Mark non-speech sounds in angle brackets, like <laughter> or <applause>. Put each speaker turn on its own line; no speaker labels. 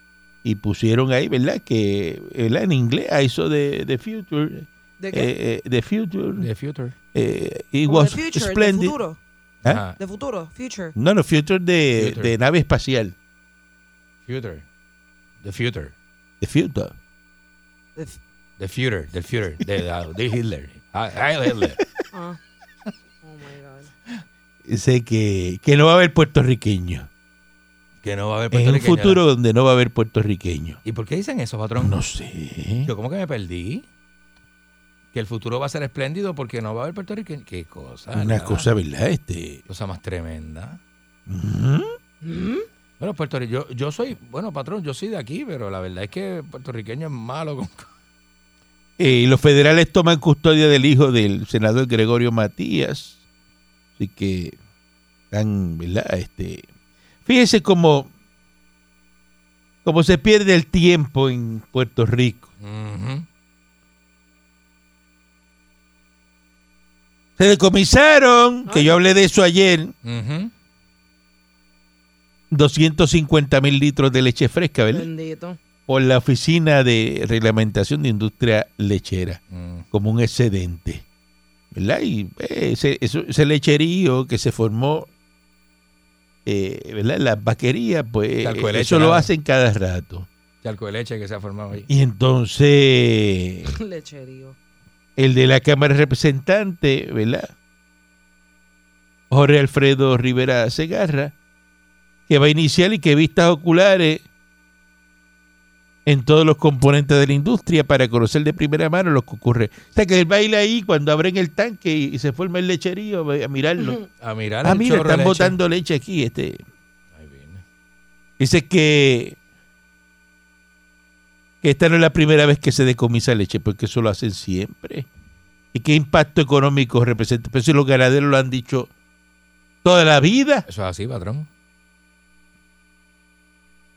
Y pusieron ahí, ¿verdad? Que ¿verdad? en inglés, a eso de, de Future.
¿De qué?
eh, eh, the Future.
The future.
eh, it
Como de
was
future, De
splendid.
futuro,
¿Ah?
Ajá.
de futuro, future.
No, no, Future de,
Future.
de nave espacial.
Future. The future.
The Future.
De f-
The future. The future. De, de- de Hitler. Ah, ah, Hitler.
<laughs> ah. Oh my God.
Dice que, que no va a haber puertorriqueño.
Que no va a
<laughs>
haber
En un
puertorriqueño.
futuro donde no va a haber puertorriqueño.
¿Y por qué dicen eso, patrón?
No sé.
Yo como que me perdí. Que el futuro va a ser espléndido porque no va a haber puertorriqueño. Qué cosa.
Una
¿verdad?
cosa, ¿verdad? Este.
Cosa más tremenda.
ujú.
Mm.
Bueno, Puerto Rico, yo, yo soy, bueno, patrón, yo soy de aquí, pero la verdad es que puertorriqueño es malo.
<laughs>
con-
Eh, los federales toman custodia del hijo del senador Gregorio Matías. Así que están, ¿verdad? Este. Fíjense cómo, cómo se pierde el tiempo en Puerto Rico.
Ujú.
Se decomisaron, que yo hablé de eso ayer,
Ujú.
250 mil litros de leche fresca, ¿verdad?
Bendito. <laughs>
por la Oficina de Reglamentación de Industria Lechera
Mm.
como un excedente. ¿Verdad? Y eh, ese, eso- ese lecherío que se formó, eh, ¿verdad? Las vaquerías, pues
Tal cual,
eso
leche,
lo
nada.
hacen cada rato.
Charco de leche que se ha formado ahí.
Y entonces
Lecherío.
el de la Cámara de Representantes, ¿verdad? Jorge Alfredo Rivera Segarra, que va a iniciar y que vistas oculares en todos los componentes de la industria para conocer de primera mano lo que ocurre. O sea, que él baila ahí cuando abren el tanque y, y se forma el lecherío va a mirarlo.
A mirar
Ah,
el
mira,
chorro de
están
leche.
botando leche aquí. Este.
Ahí viene.
Dice que, que esta no es la primera vez que se decomisa leche, porque eso lo hacen siempre. ¿Y qué impacto económico representa? Pero si los ganaderos lo han dicho toda la vida.
Eso es así, patrón.